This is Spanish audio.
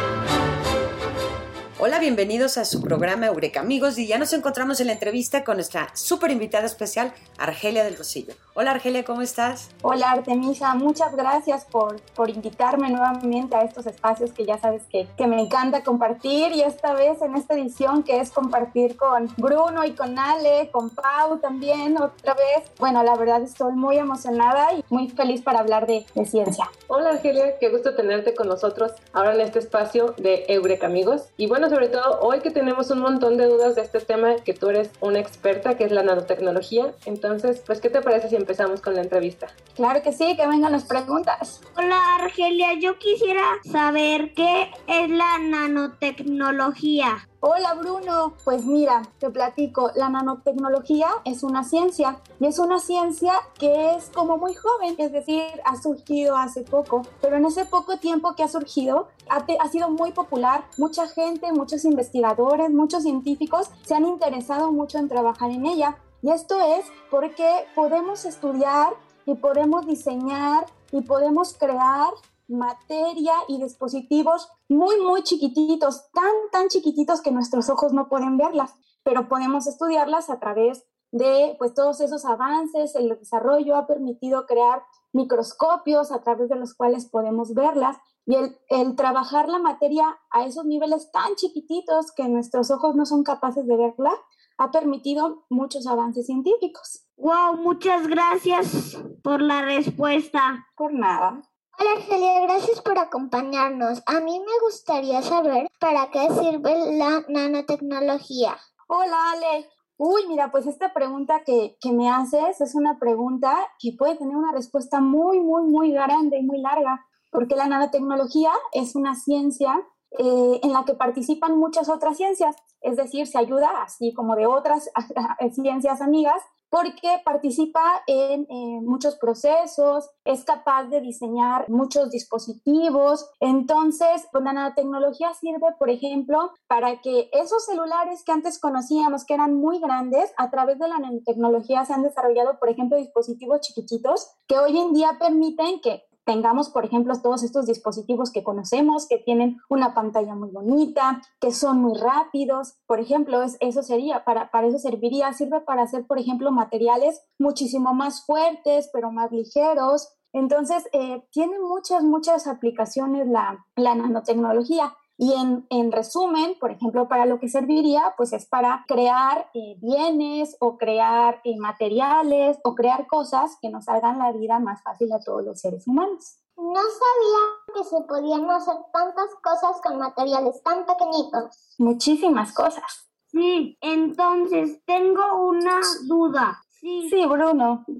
Hola, bienvenidos a su programa Eureka Amigos y ya nos encontramos en la entrevista con nuestra súper invitada especial, Argelia del Rosillo. Hola Argelia, ¿cómo estás? Hola Artemisa, muchas gracias por, por invitarme nuevamente a estos espacios que ya sabes que, que me encanta compartir y esta vez en esta edición que es compartir con Bruno y con Ale, con Pau también otra vez. Bueno, la verdad estoy muy emocionada y muy feliz para hablar de, de ciencia. Hola Argelia, qué gusto tenerte con nosotros ahora en este espacio de Eureka Amigos. Y bueno, sobre todo hoy que tenemos un montón de dudas de este tema, que tú eres una experta, que es la nanotecnología. Entonces, pues, ¿qué te parece si empezamos con la entrevista? Claro que sí, que vengan las preguntas. Hola Argelia, yo quisiera saber qué es la nanotecnología. Hola Bruno, pues mira, te platico, la nanotecnología es una ciencia y es una ciencia que es como muy joven, es decir, ha surgido hace poco, pero en ese poco tiempo que ha surgido ha, ha sido muy popular, mucha gente, muchos investigadores, muchos científicos se han interesado mucho en trabajar en ella. Y esto es porque podemos estudiar y podemos diseñar y podemos crear materia y dispositivos muy, muy chiquititos, tan, tan chiquititos que nuestros ojos no pueden verlas, pero podemos estudiarlas a través de pues todos esos avances, el desarrollo ha permitido crear microscopios a través de los cuales podemos verlas y el, el, trabajar la materia a esos niveles tan chiquititos que nuestros ojos no son capaces de verla ha permitido muchos avances científicos. Wow, muchas gracias por la respuesta. Por nada. Hola Argelia, gracias por acompañarnos. A mí me gustaría saber para qué sirve la nanotecnología. Hola Ale. Uy, mira, pues esta pregunta que, que, me haces es una pregunta que puede tener una respuesta muy, muy, muy grande y muy larga, porque la nanotecnología es una ciencia eh, en la que participan muchas otras ciencias, es decir, se ayuda así como de otras ciencias amigas porque participa en eh, muchos procesos, es capaz de diseñar muchos dispositivos. Entonces, pues, la nanotecnología sirve, por ejemplo, para que esos celulares que antes conocíamos, que eran muy grandes, a través de la nanotecnología se han desarrollado, por ejemplo, dispositivos chiquititos que hoy en día permiten que tengamos, por ejemplo, todos estos dispositivos que conocemos, que tienen una pantalla muy bonita, que son muy rápidos. Por ejemplo, es, eso sería, para, para eso serviría, sirve para hacer, por ejemplo, materiales muchísimo más fuertes, pero más ligeros. Entonces, eh, tiene muchas, muchas aplicaciones la, la nanotecnología. Y en, en, resumen, por ejemplo, para lo que serviría, pues es para crear eh, bienes o crear eh, materiales o crear cosas que nos hagan la vida más fácil a todos los seres humanos. No sabía que se podían hacer tantas cosas con materiales tan pequeñitos. Muchísimas cosas. Sí, entonces tengo una duda. Sí, sí Bruno.